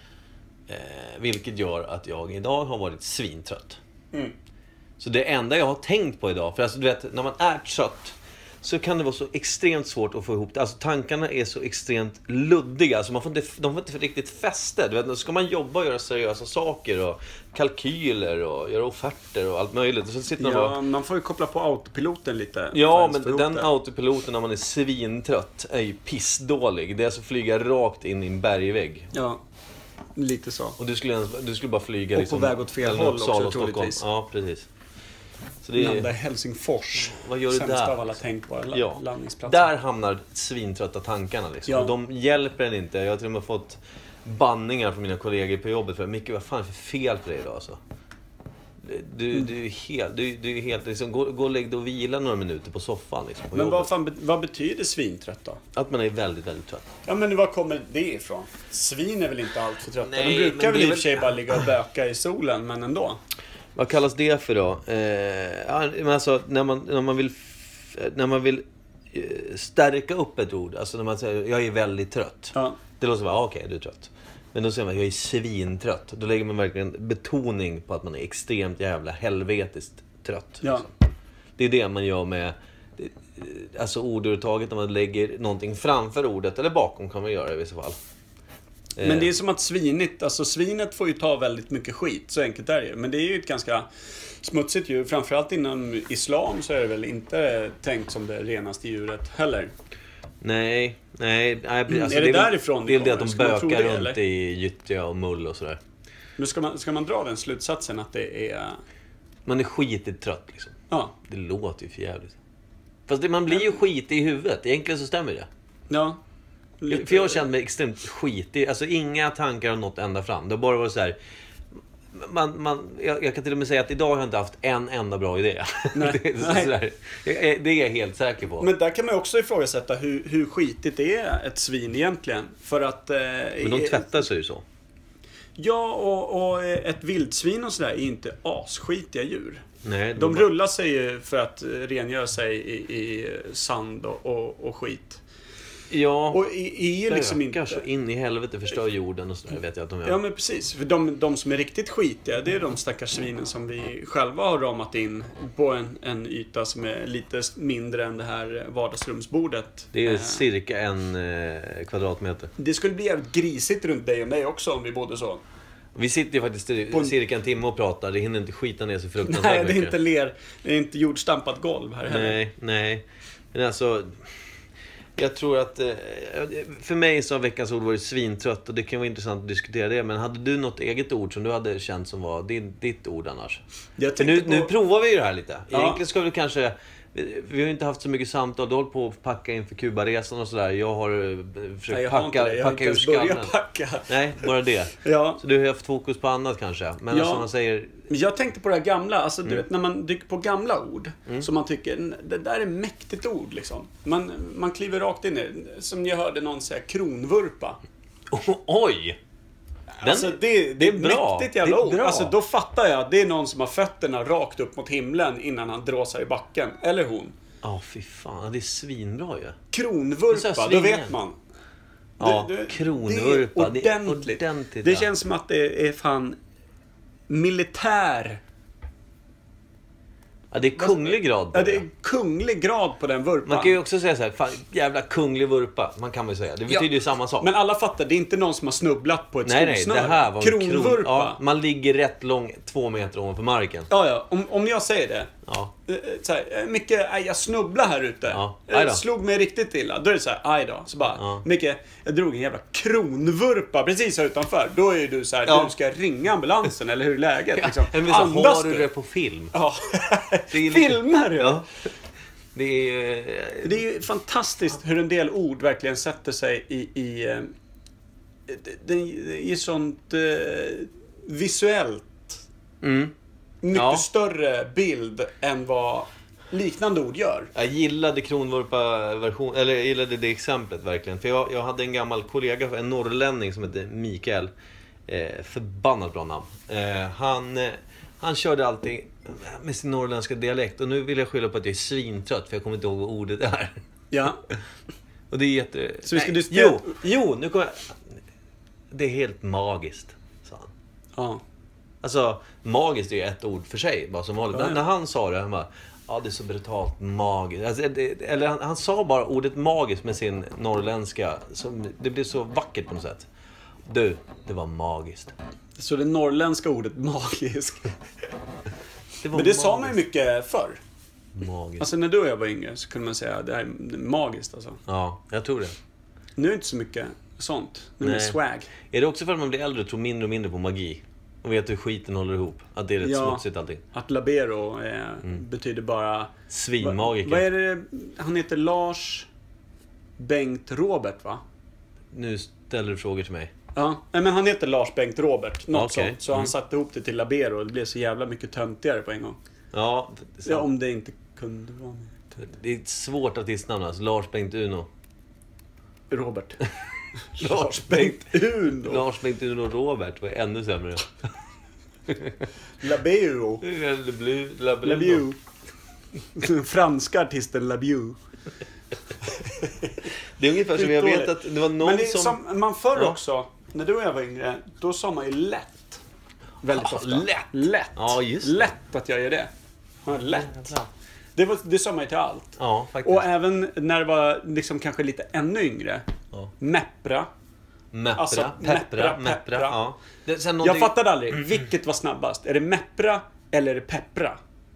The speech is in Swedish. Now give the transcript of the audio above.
Eh, vilket gör att jag idag har varit svintrött. Mm. Så det enda jag har tänkt på idag, för alltså, du vet, när man är trött så kan det vara så extremt svårt att få ihop det. Alltså tankarna är så extremt luddiga. Alltså, man får inte, de får inte riktigt fäste. Du vet, då ska man jobba och göra seriösa saker och kalkyler och göra offerter och allt möjligt. Och så sitter man bara... Ja, man får ju koppla på autopiloten lite. för Ja, att få men ihop den det. autopiloten när man är svintrött är ju pissdålig. Det är alltså att flyga rakt in i en bergvägg. Ja, lite så. Och du skulle, ens- du skulle bara flyga Och på liksom, väg åt fel mellan håll Uppsala också, och Stockholm. troligtvis. Ja, precis. Så det Landa i är, Helsingfors. Vad gör du Sämsta där? av alla tänkbara la- ja. landningsplatser. Där hamnar svintrötta tankarna liksom. Ja. Och de hjälper en inte. Jag har till och med fått banningar från mina kollegor på jobbet. För, Micke, vad fan är det för fel på dig idag alltså? Du, du är helt... Du, du är helt liksom, gå, gå och lägg dig och vila några minuter på soffan liksom, på Men jobbet. vad, fan, bet- vad betyder svintrött då? Att man är väldigt, väldigt trött. Ja men var kommer det ifrån? Svin är väl inte allt för trötta? Nej, De men det brukar är väl i och väl- för sig bara ligga och böka i solen, men ändå. Vad kallas det för då? Eh, ja, men alltså, när man, när man vill, f- när man vill eh, stärka upp ett ord. Alltså när man säger jag är väldigt trött. Ja. Det låter som bara, ah, okej, du är trött. Men då säger man, jag är svintrött. Då lägger man verkligen betoning på att man är extremt jävla helvetiskt trött. Ja. liksom. Det är det man gör med eh, alltså ordurtaget, när man lägger någonting framför ordet, eller bakom kan man göra i vissa fall. Eh. Men det är som att svinigt, alltså svinet får ju ta väldigt mycket skit, så enkelt är det ju. Men det är ju ett ganska smutsigt djur. Framförallt inom Islam så är det väl inte tänkt som det renaste djuret heller. Nej, nej. nej alltså, Mm, är det väl- därifrån Det är det väl det att de kommer? Ska man tro bökar det, runt eller? i gyttja och mull och sådär. Nu ska man, ska man dra den slutsatsen att det är... Man är skitigt trött liksom. Ja. Det låter ju för jävligt. Fast det, man blir ju skitig i huvudet. Egentligen så stämmer det. Ja. Lite- För jag kände mig extremt skitig. Alltså inga tankar har nått ända fram. Det har bara varit så här. Man, man, jag, jag kan till och med säga att idag har jag inte haft en enda bra idé. Nej. det, är så, Nej. sådär. Jag är- det är jag helt säker på. Men, Men där kan man ju också ifrågasätta hur, hur skitigt det är ett svin egentligen. För att... Eh, de tvättar sig ju så. Ja, och, och eh, ett vildsvin och sådär är inte asskitiga djur. Nej, De bara- rullar sig ju för att eh, rengöra sig i, i eh, sand och, och, och skit. Ja, Och i- är ju liksom bökar inte... så in i helvete, förstör jorden och sådär vet jag att de gör. Ja men precis. För de, de som är riktigt skitiga, det är de stackars svinen som vi själva har ramat in på en, en yta som är lite mindre än det här vardagsrumsbordet. Det är Eh, cirka en eh, kvadratmeter. det skulle bli jävligt grisigt runt dig och mig också om vi bodde så. Vi sitter ju faktiskt i På en- cirka en timme och pratar. Det hinner inte skita ner sig fruktansvärt Nej, det är mycket. inte ler, det är inte jordstampat golv här heller. Nej, nej. Men alltså... Jag tror att... eh, För mig så har veckans ord varit svintrött och det kan vara intressant att diskutera det. Men hade du något eget ord som du hade känt som var din, ditt ord annars? Jag För nu, tänkte nu på- provar vi ju det här lite. Ja. Egentligen ska du kanske... Vi vi har ju inte haft så mycket samtal. Du har hållit på att packa inför Kubaresan och sådär. Jag har eh, försökt Nej, jag har inte packa, det. Jag har packa inte ur ens skallen. börjat packa. Nej, bara det. Ja, Så du har haft fokus på annat kanske. Men Ja. alltså man säger... men jag tänkte på det här gamla, alltså Mm. du vet när man dyker på gamla ord som man tycker, "N- det där är mäktigt ord liksom. Man, man kliver rakt in i det. Som jag hörde någon säga, kronvurpa. oj! Den, alltså det, det är ett bra. mäktigt jävla Det är ord. bra. Alltså då fattar jag att det är någon som har fötterna rakt upp mot himlen innan han dråsar i backen. Eller hon. Ja, fy fan. Ja, Det är svinbra ju. Kronvurpa, Det är så här då svingen. vet man. Ja, Du- du- kronvurpa. Det är ordentligt. Det, Det ja. känns som att det är fan militär. ja, det är Alltså, kunglig grad på Ja, det är kunglig grad på den vurpan. Man kan ju också säga så här, fan, jävla kunglig vurpa. Man kan väl säga. Det betyder ju samma sak. Men alla fattar, det är inte någon som har snubblat på ett nej, nej, skosnöre. det här var en Kronvurpa. Kron, ja, man ligger rätt lång, två meter ovanför marken. Ja, ja. Om, om jag säger det. Ja. Eh, eh, Så här, eh, Micke, aj, jag snubblade här ute. Ja, Eh, aj då. Slog mig riktigt illa. Då är det så här, aj då. Så bara, Ja. Micke, jag drog en jävla kronvurpa precis här utanför. Då är ju du så här, Ja. du ska ringa ambulansen, eller hur är läget? Liksom. Men så, Andas har du du? det på film? Ja. Det är lite- Filmar du? Ja. Det är eh, Det är ju fantastiskt hur en del ord verkligen sätter sig i... i eh, det- det är ju sånt eh, visuellt mm. mycket Ja. större bild än vad liknande ord gör. Jag gillade kronvurpa-version, eller jag gillade det exemplet verkligen. För jag, jag hade en gammal kollega, en norrlänning som hette Mikael. Eh, förbannat bra namn. Eh, han, eh, han körde alltid med sin norrländska dialekt. Och nu vill jag skylla på att jag är svintrött för jag kommer inte ihåg vad ordet är. Ja. Och det är jätte... Så vi ska Nej, diskutera- jo, jo, nu kommer jag... Det är helt magiskt, sa han. ja. Alltså, magiskt är ju ett ord för sig, bara som vanligt. Ja, ja. När han sa det, han bara... Ja, det är så brutalt magiskt. Alltså, det, eller han, han sa bara ordet magiskt med sin norrländska. Som, det blev så vackert på något sätt. Du, det var magiskt. Så det norrländska ordet magisk. var Men det sa magiskt. man ju mycket förr. Magiskt. Alltså när du och jag var yngre så kunde man säga det här är magiskt alltså. Ja, jag tror det. Nu är det inte så mycket sånt. Nu är det Nej. swag. Är det också för att man blir äldre och tror mindre och mindre på magi? Och vet hur skiten håller ihop? Att det är rätt Ja. smutsigt allting. Att labero eh, Mm. betyder bara... Svinmagiker. Vad är det? Han heter Lars Bengt Robert va? Nu ställer du frågor till mig. Ja, Nej, men han heter Lars Bengt Robert. Något Okej. Mm. sånt. Så han satte ihop det till labero och det blev så jävla mycket töntigare på en gång. Ja, det är sant. Ja, om det inte kunde vara med. det är ett svårt artistnamn alltså. Lars Bengt Uno. Robert. Lars Bengt Uno. Lars Bengt Uno Robert var ännu sämre. Labero. Eller Blu- Labello. Labiu. Den franska artisten Labiu. Det är ungefär som Alltså, jag Skitdåligt. vet att det var någon Men det är som... som man förr Ja. också, när du och jag var yngre, då sa man ju lätt. Väldigt Ah, ofta. lätt. Lätt. Ja, just det. lätt att jag gör det. Ja, lätt. Det, var, det sa man ju till allt. Ja, faktiskt. Och eh, även när det var liksom kanske lite ännu yngre. Ja. Meppra. Meppra, alltså, peppra, Meppra, meppra. Peppra. Ja. Det, sen Jag någonting... fattade aldrig, vilket var snabbast? Är det meppra eller är det peppra?